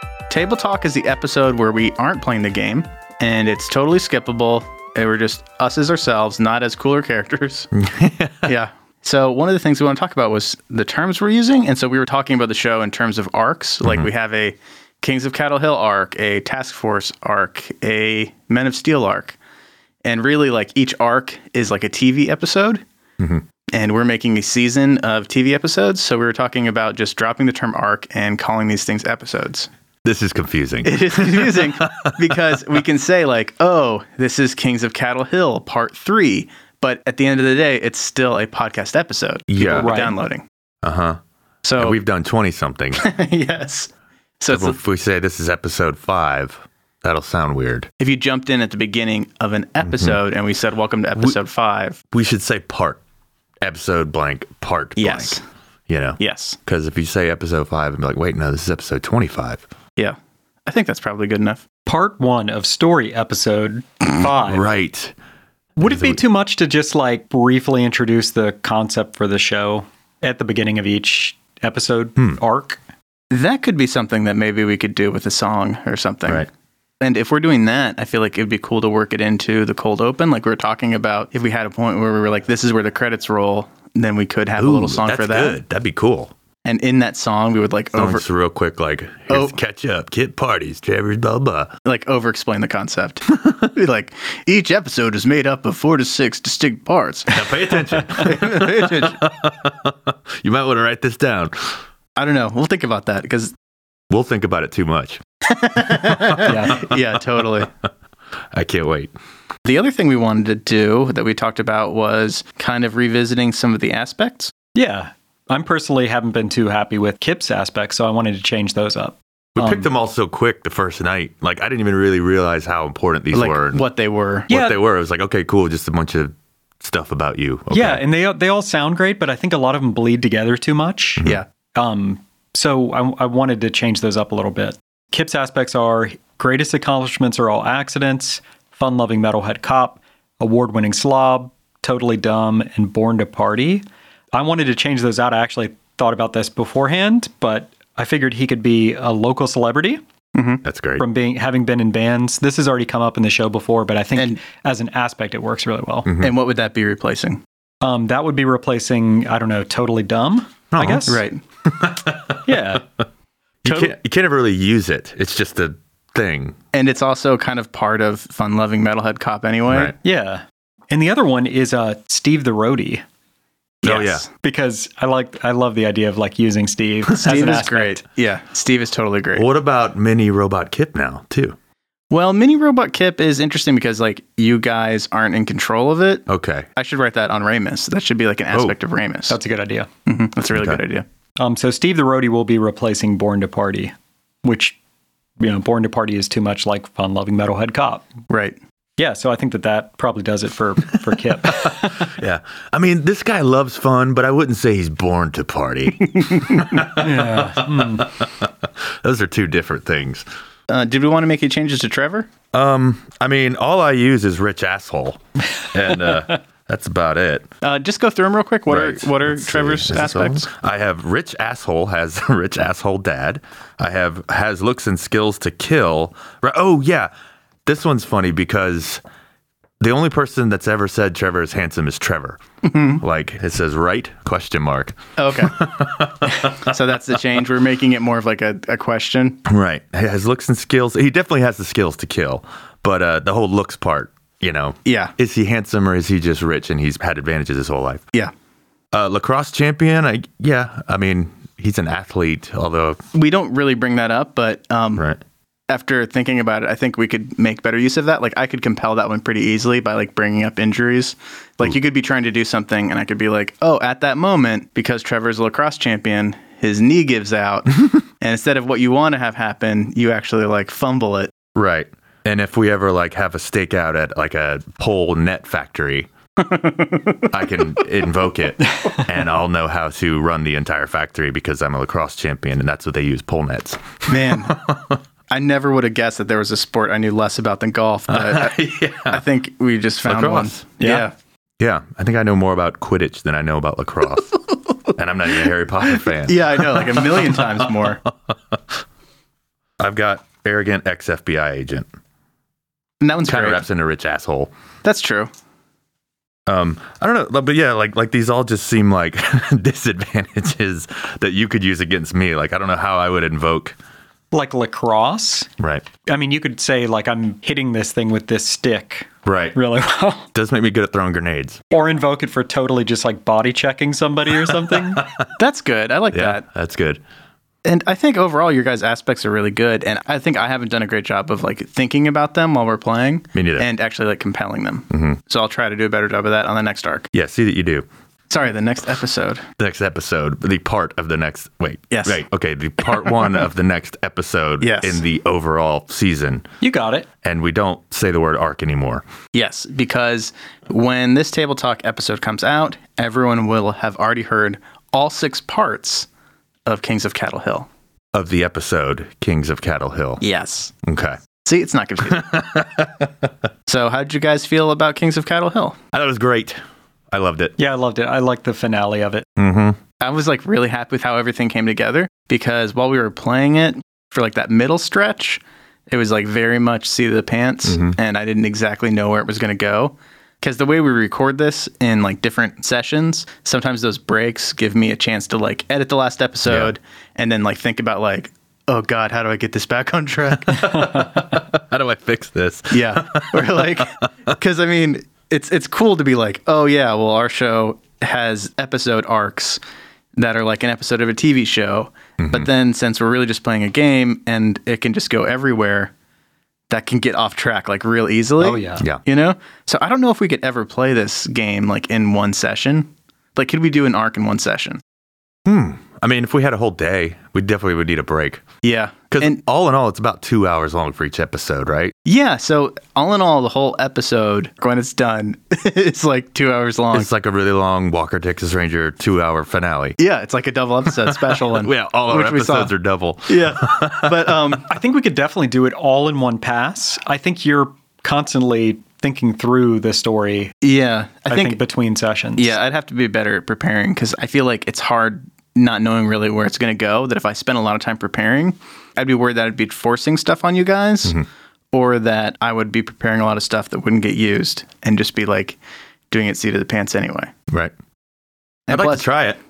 Table Talk is the episode where we aren't playing the game and it's totally skippable. And we're just us as ourselves, not as cooler characters. yeah. So, one of the things we want to talk about was the terms we're using. And so, we were talking about the show in terms of arcs. Like, we have a Kings of Cattle Hill arc, a Task Force arc, a Men of Steel arc. And really, like, each arc is like a TV episode and we're making a season of TV episodes. So we were talking about just dropping the term arc and calling these things episodes. This is confusing. It is confusing because we can say, like, oh, this is Kings of Cattle Hill part three. But at the end of the day, it's still a podcast episode. Yeah. People are Right. downloading. Uh huh. So, We've done 20 something. yes. So it's, if we say this is episode five, that'll sound weird. if you jumped in at the beginning of an episode and Mm-hmm. we said, welcome to episode five. We should say part, episode blank, part Yes. blank. You know? Yes. Because if you say episode five and be like, wait, no, this is episode 25. Yeah. I think that's probably good enough. Part one of story episode five. Right. Would it be too much to just like briefly introduce the concept for the show at the beginning of each episode Hmm. arc? That could be something that maybe we could do with a song or something. Right. And if we're doing that, I feel like it'd be cool to work it into the cold open. Like we were talking about, if we had a point where we were like, this is where the credits roll, then we could have a little Ooh, song that's for that. Good. That'd be cool. And in that song, we would like over Over. real quick, like, here's Oh. catch up, kid parties, Travers, blah, blah. like over explain the concept. Be like each episode is made up of four to six distinct parts. Now pay attention. I you might want to write this down. don't know. We'll think about that because We'll think about it too much. Yeah. yeah, totally. I can't wait. The other thing we wanted to do that we talked about was kind of revisiting some of the aspects. yeah. I'm personally haven't been too happy with Kip's aspects, so I wanted to change those up. We Um, picked them all so quick the first night. Like I didn't even really realize how important these like were and what what they were. Yeah. they were. It was like, okay, cool, just a bunch of stuff about you. Okay. Yeah, and they they all sound great, but I think a lot of them bleed together too Hmm. much. Mm-hmm. Yeah. Um, so I, I wanted to change those up a little bit. Kip's aspects are greatest accomplishments are all accidents, fun loving metalhead cop, award winning slob, totally dumb, and born to party. I wanted to change those out. I actually thought about this beforehand, but I figured he could be a local celebrity That's great. from being having been in bands. This has already come up in the show before, but I think And- as an aspect, it works really well. Mm-hmm. And what would that be replacing? Um, that would be replacing, I don't know, totally dumb. I Oh, guess. Uh-huh, Right. Yeah. you total- can't you can't ever really use it. It's just a thing. And it's also kind of part of fun loving metalhead cop anyway. Right. Yeah. And the other one is uh, Steve the roadie Oh, because I like I love the idea of like using Steve. as Steve an is aspect. great. Yeah. Steve is totally great. What about mini robot Kip now too? Well, Mini Robot Kip is interesting because like you guys aren't in control of it. Okay. I should write that on Ramus. That should be like an aspect of Ramus. That's a good idea. Mhm. That's a really Oh. Okay. good idea. Um, so Steve the roadie will be replacing Born to Party, which you know Born to Party is too much like fun loving metalhead cop. Right. Yeah. So I think that that probably does it for for Kip. Yeah. I mean, this guy loves fun, but I wouldn't say he's born to party. Hmm. Those are two different things. Uh, did we want to make any changes to Trevor? I mean, all I use is rich asshole. And uh, that's about it. Uh, just go through them real quick. What Right. are what are Let's see. Trevor's Is this aspects? all? I have rich asshole has rich asshole dad. I have has looks and skills to kill. Ri- Oh yeah, this one's funny because the only person that's ever said Trevor is handsome is Trevor. Mm-hmm. Like it says right question mark. Okay. Oh, so that's the change. We're making it more of like a, a question. Right. He has looks and skills. He definitely has the skills to kill, but uh, the whole looks part, you know. Yeah. Is he handsome or is he just rich and he's had advantages his whole life? Yeah. Uh, lacrosse champion. I yeah. I mean, he's an athlete, although We don't really bring that up, but um, right. after thinking about it, I think we could make better use of that. Like I could compel that one pretty easily by like bringing up injuries. Like you could be trying to do something, and I could be like, "Oh, at that moment, because Trevor's a lacrosse champion, his knee gives out, and instead of what you want to have happen, you actually like fumble it." Right. And if we ever like have a stakeout at like a pole net factory, I can invoke it and I'll know how to run the entire factory because I'm a lacrosse champion and that's what they use pole nets. Man, I never would have guessed that there was a sport I knew less about than golf, but I, I think we just found Lacrosse. one. Yeah. yeah. Yeah, I think I know more about Quidditch than I know about lacrosse. and I'm not even a Harry Potter fan. Yeah, I know, like a million times more. I've got arrogant ex FBI agent. And that one's Kind of great. wraps into rich asshole. That's true. Um, I don't know, but yeah, like like these all just seem like disadvantages that you could use against me. Like I don't know how I would invoke. Like lacrosse. Right. I mean, you could say, like, I'm hitting this thing with this stick Right. really well, Does make me good at throwing grenades. or invoke it for totally just like body checking somebody or something. That's good. I like Yeah, that. that's good. And I think overall, your guys' aspects are really good. And I think I haven't done a great job of like thinking about them while we're playing. Me neither. Mm-hmm. And actually like compelling them. So I'll try to do a better job of that on the next arc. Yeah, see that you do. Sorry, the next episode. The next episode, the part of the next. Wait. Yes. Right. Okay. The part one of the next episode Yes. in the overall season, you got it. and we don't say the word arc anymore. Yes, because when this Table Talk episode comes out, everyone will have already heard all six parts of Kings of Cattle Hill. Of the episode, Kings of Cattle Hill. Yes. Okay. See, it's not confusing. so, how did you guys feel about Kings of Cattle Hill? I thought it was great. I loved it. Yeah, I loved it. I liked the finale of it. Mm-hmm. I was like really happy with how everything came together because while we were playing it for like that middle stretch, it was like very much seat of the pants, and I didn't exactly know where it was going to go. Because the way we record this in like different sessions, sometimes those breaks give me a chance to like edit the last episode and then like think about like, oh God, how do I get this back on track? How do I fix this? Yeah. Or like cuz I mean, it's it's cool to be like, "Oh yeah, well our show has episode arcs that are like an episode of a TV show." Mm-hmm. But then since we're really just playing a game and it can just go everywhere, that can get off track like real easily. Oh, yeah. Yeah. You know? So I don't know if we could ever play this game like in one session. Like could we do an arc in one session? I mean, if we had a whole day, we definitely would need a break. Yeah. Because And all in all, it's about two hours long for each episode, right? yeah, so all in all the whole episode when it's done it's like 2 hours long. It's like a really long Walker Texas Ranger two hour finale. Yeah, it's like a double episode special one. Yeah, all our which we saw. episodes are double. Yeah, but um, I think we could definitely do it all in one pass. I think you're constantly thinking through the story, yeah, I, I think, think, between sessions. yeah, I'd have to be better at preparing because I feel like it's hard not knowing really where it's going to go. That if I spent a lot of time preparing, I'd be worried that I'd be forcing stuff on you guys, Mm-hmm. or that I would be preparing a lot of stuff that wouldn't get used and just be like doing it seat of the pants anyway. Right. And I'd like plus- to try it.